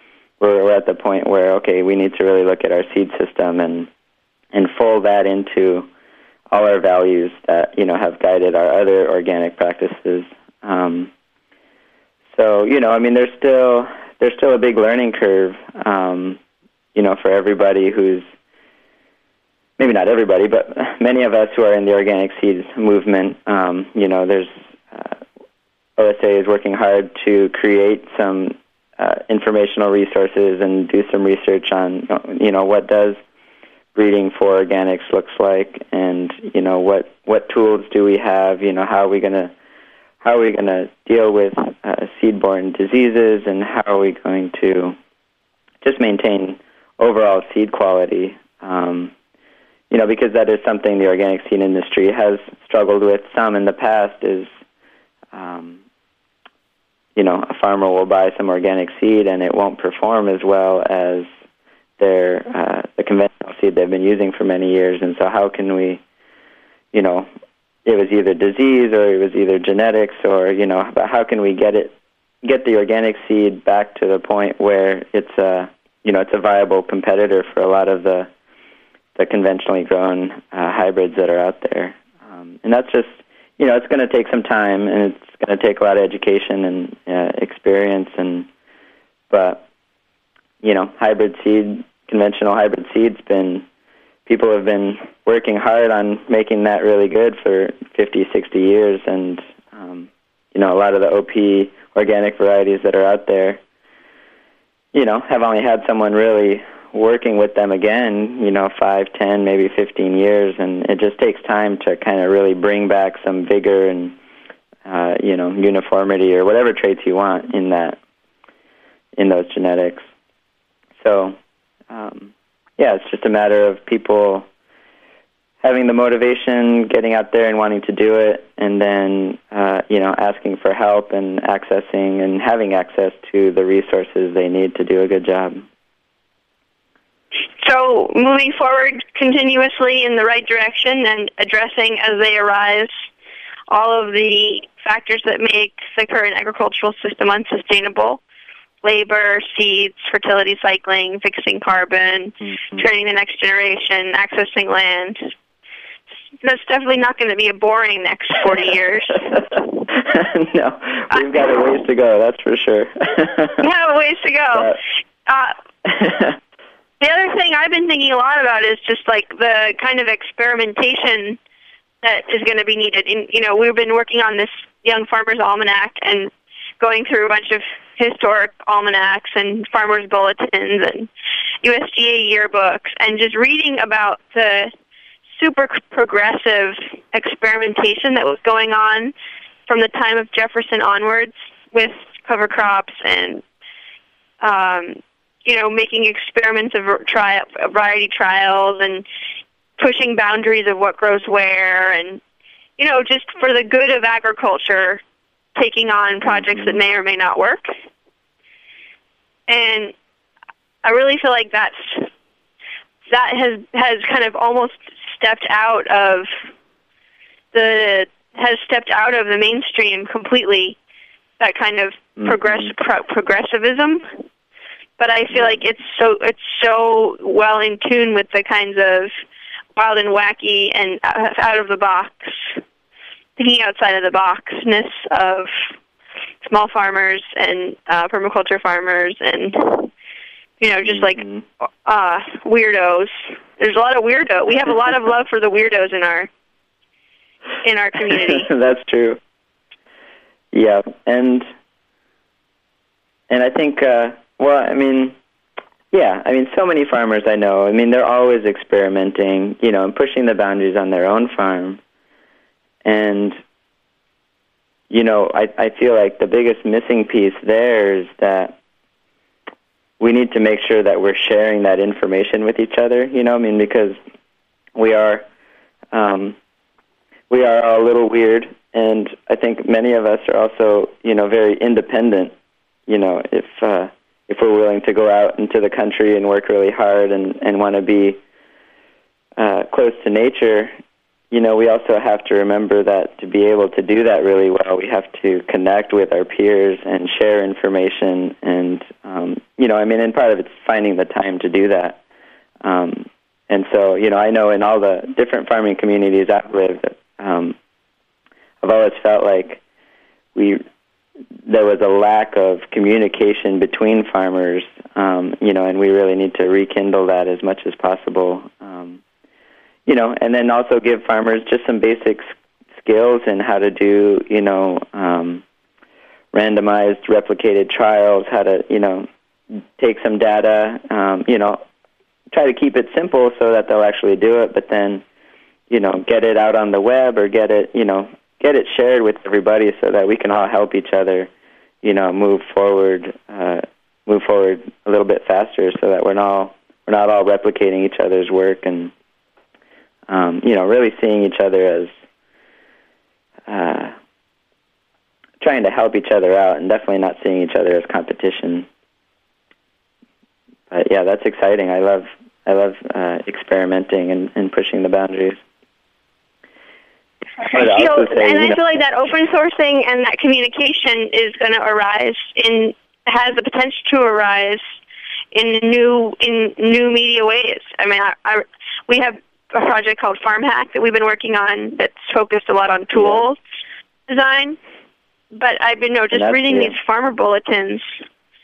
we're, we're at the point where okay, we need to really look at our seed system and and fold that into all our values that you know have guided our other organic practices. Um, so you know, I mean, there's still there's still a big learning curve, um, you know, for everybody who's not everybody, but many of us who are in the organic seeds movement. Um, you know, there's uh, OSA is working hard to create some uh, informational resources and do some research on you know what does breeding for organics looks like, and you know what what tools do we have? You know, how are we to how are we going to deal with uh, seed-borne diseases, and how are we going to just maintain overall seed quality? Um, you know, because that is something the organic seed industry has struggled with some in the past. Is um, you know, a farmer will buy some organic seed and it won't perform as well as their uh, the conventional seed they've been using for many years. And so, how can we, you know, it was either disease or it was either genetics or you know but how can we get it get the organic seed back to the point where it's a you know it's a viable competitor for a lot of the the conventionally grown uh, hybrids that are out there. Um, and that's just you know it's going to take some time and it's going to take a lot of education and uh, experience and but you know hybrid seed conventional hybrid seed's been people have been working hard on making that really good for 50, 60 years, and um, you you know, a lot of the OP organic varieties that are out there, you know, have only had someone really working with them again, you know, five, ten, maybe fifteen years, and it just takes time to kind of really bring back some vigor and uh, you know uniformity or whatever traits you want in that in those genetics. So, um, yeah, it's just a matter of people having the motivation, getting out there and wanting to do it, and then uh, you know asking for help and accessing and having access to the resources they need to do a good job. So, moving forward continuously in the right direction and addressing as they arise all of the factors that make the current agricultural system unsustainable labor, seeds, fertility cycling, fixing carbon, mm-hmm. training the next generation, accessing land. That's definitely not going to be a boring next 40 years. no, we've got a ways to go, that's for sure. we have a ways to go. Uh, the other thing I've been thinking a lot about is just like the kind of experimentation that is going to be needed. And, you know, we've been working on this Young Farmers Almanac and going through a bunch of historic almanacs and farmers bulletins and USDA yearbooks and just reading about the super progressive experimentation that was going on from the time of Jefferson onwards with cover crops and um, you know making experiments of trial variety trials and pushing boundaries of what grows where and you know just for the good of agriculture taking on projects that may or may not work. And I really feel like that's that has has kind of almost stepped out of the has stepped out of the mainstream completely. That kind of mm-hmm. progress pro- progressivism, but I feel like it's so it's so well in tune with the kinds of wild and wacky and out of the box thinking outside of the boxness of small farmers and uh, permaculture farmers and you know just like mm-hmm. uh weirdos. There's a lot of weirdo we have a lot of love for the weirdos in our in our community. That's true. Yeah and and i think uh well i mean yeah i mean so many farmers i know i mean they're always experimenting you know and pushing the boundaries on their own farm and you know, I I feel like the biggest missing piece there is that we need to make sure that we're sharing that information with each other. You know, I mean, because we are um, we are all a little weird, and I think many of us are also, you know, very independent. You know, if uh, if we're willing to go out into the country and work really hard and and want to be uh, close to nature, you know, we also have to remember that to be able to do that really well, we have to connect with our peers and share information. And, um, you know, I mean, and part of it's finding the time to do that. Um, and so, you know, I know in all the different farming communities I've lived, um, I've always felt like we there was a lack of communication between farmers, um, you know, and we really need to rekindle that as much as possible. Um, you know, and then also give farmers just some basic skills in how to do, you know, um, randomized replicated trials, how to, you know, take some data, um, you know, try to keep it simple so that they'll actually do it, but then, you know, get it out on the web or get it, you know, get it shared with everybody so that we can all help each other, you know, move forward, uh, move forward a little bit faster so that we're not we're not all replicating each other's work and um, you know, really seeing each other as uh, trying to help each other out, and definitely not seeing each other as competition. But yeah, that's exciting. I love I love uh, experimenting and, and pushing the boundaries. You know, and I know, feel like that open sourcing and that communication is going to arise in has the potential to arise in new in new media ways. I mean, I, I, we have a project called Farm Hack that we've been working on that's focused a lot on tool yeah. design. But I've been you know, just reading these farmer bulletins